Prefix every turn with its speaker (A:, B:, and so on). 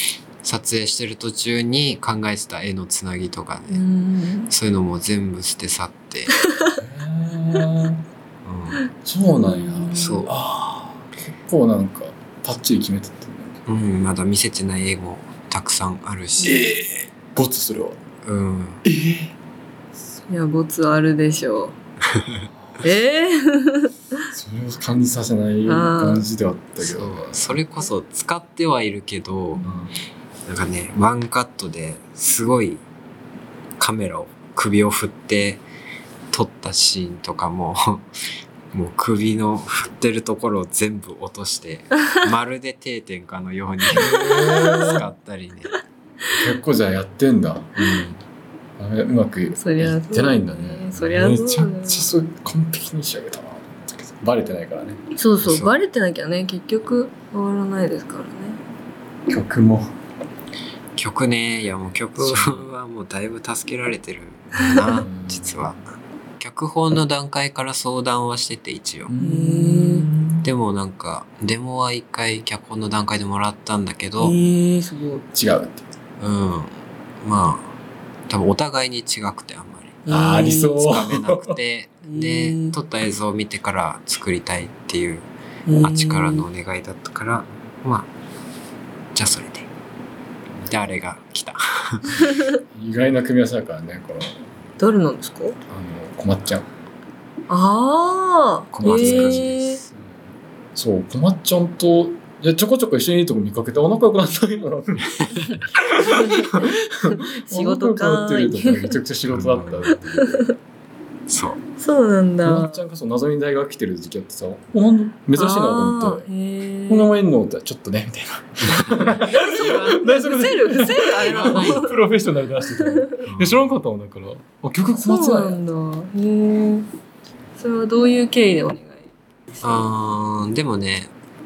A: 撮影してる途中に考えてた絵のつなぎとか
B: う
A: ね、
B: ん
A: そういうのも全部捨て去って、
C: あそうなんや
A: そう
C: あー結構なんかパッチリ決めてったんだ
A: うん、うん、まだ見せてない絵もたくさんあるし、
C: ええボツそれは
A: うん、
C: ええ
B: いやボツあるでしょうえー、
C: それを感じさせない感じではあったけ
A: そ
C: ど
A: う、それこそ使ってはいるけど
C: う、ん
A: なんかね、ワンカットですごいカメラを首を振って撮ったシーンとかも、 もう首の振ってるところを全部落として、まるで定点かのように使ったりね。
C: 結構じゃあやってんだあれうまく
B: そりゃそう
C: やってないんだね
B: そりゃそうだ
C: めちゃくちゃそう完璧に仕上げたなバレてないからね
B: そうそう
A: そう
B: バレてなきゃね結局終わらないですからね
C: 曲も
A: 曲ね、いやもう曲はもうだいぶ助けられてるな、実は。脚脚本の段階から相談はしてて一応
C: う。
B: うんん。
A: でもなんか、デモは一回脚本の段階でもらったんだけ
B: え
A: ど、
B: ー、すご
C: 違
B: い。
C: うって
A: うん。まあ、多分お互いに違くてあんまり。
C: あーありそう
A: つかめなく て、
B: うん
A: で、撮った映像を見てから作りたいっていう、
B: うん
A: あっちからのお。願いだったから、まあ、じゃあそれで。で、あれが来た。
C: 意外な組み合わせだからねこの
B: 誰なんですか
C: あの困っちゃう
B: ああ。
A: 小松くんで
B: えー
A: す。
C: そう困っちゃんといやちょこちょこ一緒にいいとこ見かけてお仲良くなったけど
B: 仕事か
C: お腹が 立ってると
B: ー
C: か
B: い。
C: めちゃくちゃ仕事だ ったっていう
A: そう。
B: そうなんだ。
C: こまっちゃんがそう謎に大学来てる時期あってさ、ほんと珍しいなと思って。
B: あーへー
C: このままいんのってちょっとね、みたいな。 大丈夫
B: 伏せる、伏せる、あ れなの。
C: プロフェッショナル出してて。で、知らんかったもんだから。あ、曲小松
B: そうな
C: だよ。
B: んだ。へえ。それはどういう経緯でお願い
A: あーでもね、